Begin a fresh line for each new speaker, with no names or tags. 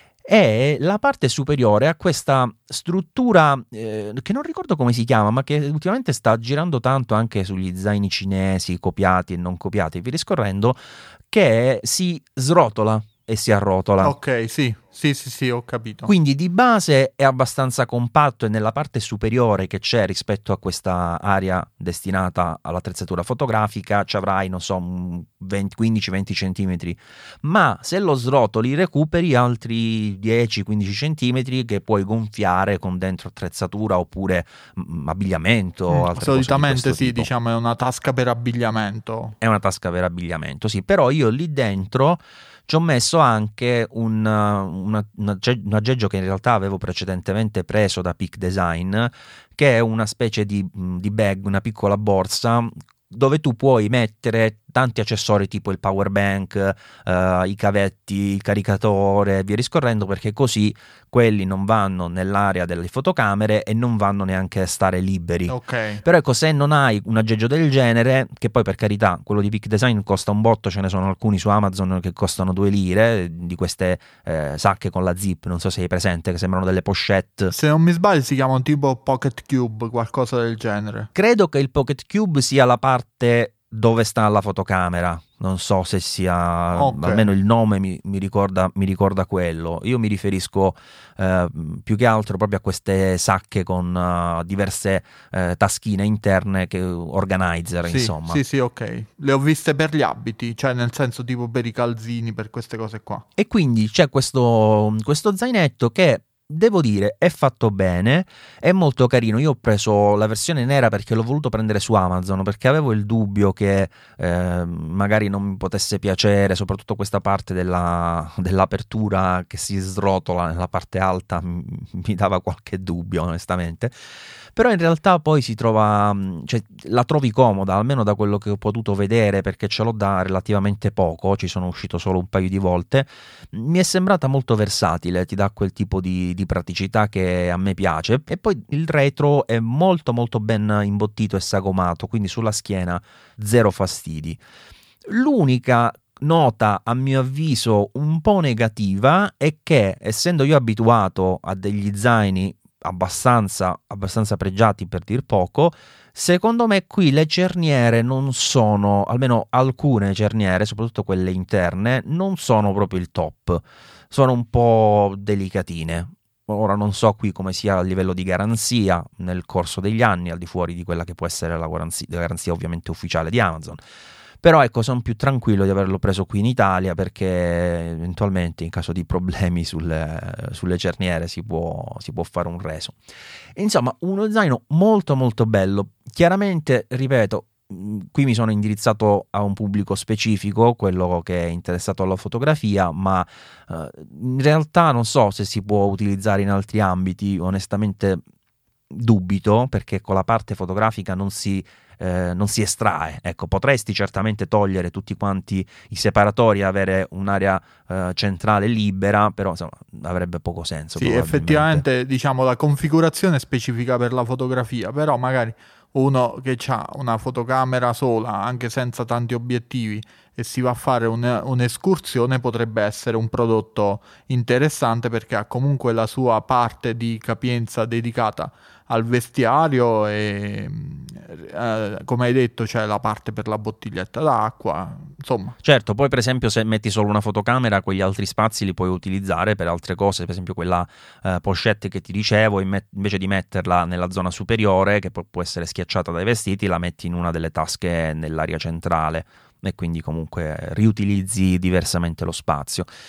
E la parte superiore ha questa struttura eh, che non ricordo come si chiama, ma che ultimamente sta girando tanto anche sugli zaini cinesi, copiati e non copiati, via discorrendo, che si srotola e si arrotola.
Ok, sì, sì, sì, sì, ho capito.
Quindi di base è abbastanza compatto e nella parte superiore che c'è rispetto a questa area destinata all'attrezzatura fotografica ci avrai, non so, un 20 15-20 centimetri, ma se lo srotoli recuperi altri 10-15 centimetri che puoi gonfiare con dentro attrezzatura oppure mm, abbigliamento.
Mm,
di
Solitamente
questo
sì,
tipo.
diciamo è una tasca per abbigliamento.
È una tasca per abbigliamento, sì, però io lì dentro ci ho messo anche un, una- un agge- un aggeggio che in realtà avevo precedentemente preso da Peak Design, che è una specie di, mh, di bag, una piccola borsa dove tu puoi mettere tanti accessori tipo il power bank, eh, i cavetti, il caricatore e via discorrendo, perché così quelli non vanno nell'area delle fotocamere e non vanno neanche a stare liberi.
Ok.
Però ecco, se non hai un aggeggio del genere, che poi per carità, quello di Peak Design costa un botto, ce ne sono alcuni su Amazon che costano due lire, di queste eh, sacche con la zip, non so se hai presente, che sembrano delle pochette.
Se non mi sbaglio si chiamano tipo Pocket Cube, qualcosa del genere.
Credo che il Pocket Cube sia la parte dove sta la fotocamera. Non so se sia,
Ok.
almeno il nome mi, mi ricorda, mi ricorda quello. Io mi riferisco eh, più che altro proprio a queste sacche con eh, diverse eh, taschine interne, che, organizer,
Sì,
insomma.
sì, sì, ok. Le ho viste per gli abiti, cioè nel senso tipo per i calzini, per queste cose qua.
E quindi c'è questo, questo zainetto che devo dire è fatto bene, è molto carino. Io ho preso la versione nera perché l'ho voluto prendere su Amazon perché avevo il dubbio che eh, magari non mi potesse piacere, soprattutto questa parte della- dell'apertura che si srotola nella parte alta m- mi dava qualche dubbio onestamente. Però in realtà poi si trova, mh, cioè la trovi comoda, almeno da quello che ho potuto vedere, perché ce l'ho da relativamente poco, ci sono uscito solo un paio di volte. Mi è sembrata molto versatile, ti dà quel tipo di, di praticità che a me piace. E poi il retro è molto molto ben imbottito e sagomato, quindi sulla schiena zero fastidi. L'unica nota a mio avviso un po' negativa è che essendo io abituato a degli zaini abbastanza, abbastanza pregiati per dir poco, secondo me qui le cerniere non sono, almeno alcune cerniere, soprattutto quelle interne, non sono proprio il top, sono un po' delicatine. Ora non so qui come sia a livello di garanzia nel corso degli anni, al di fuori di quella che può essere la garanzia, la garanzia ovviamente ufficiale di Amazon. Però ecco, sono più tranquillo di averlo preso qui in Italia perché eventualmente in caso di problemi sulle, sulle cerniere si può, si può fare un reso. Insomma, uno zaino molto molto bello. Chiaramente, ripeto, qui mi sono indirizzato a un pubblico specifico, quello che è interessato alla fotografia, ma eh, in realtà non so se si può utilizzare in altri ambiti, onestamente dubito perché con la parte fotografica non si eh, non si estrae. Ecco, potresti certamente togliere tutti quanti i separatori e avere un'area eh, centrale libera, però insomma, avrebbe poco senso.
Sì, effettivamente diciamo la configurazione è specifica per la fotografia, però magari uno che ha una fotocamera sola, anche senza tanti obiettivi, e si va a fare un, un'escursione, potrebbe essere un prodotto interessante perché ha comunque la sua parte di capienza dedicata al vestiario e eh, come hai detto c'è la parte per la bottiglietta d'acqua insomma.
Certo poi per esempio se metti solo una fotocamera quegli altri spazi li puoi utilizzare per altre cose per esempio quella eh, pochette che ti dicevo invece di metterla nella zona superiore che può essere schiacciata dai vestiti la metti in una delle tasche nell'area centrale e quindi comunque riutilizzi diversamente lo spazio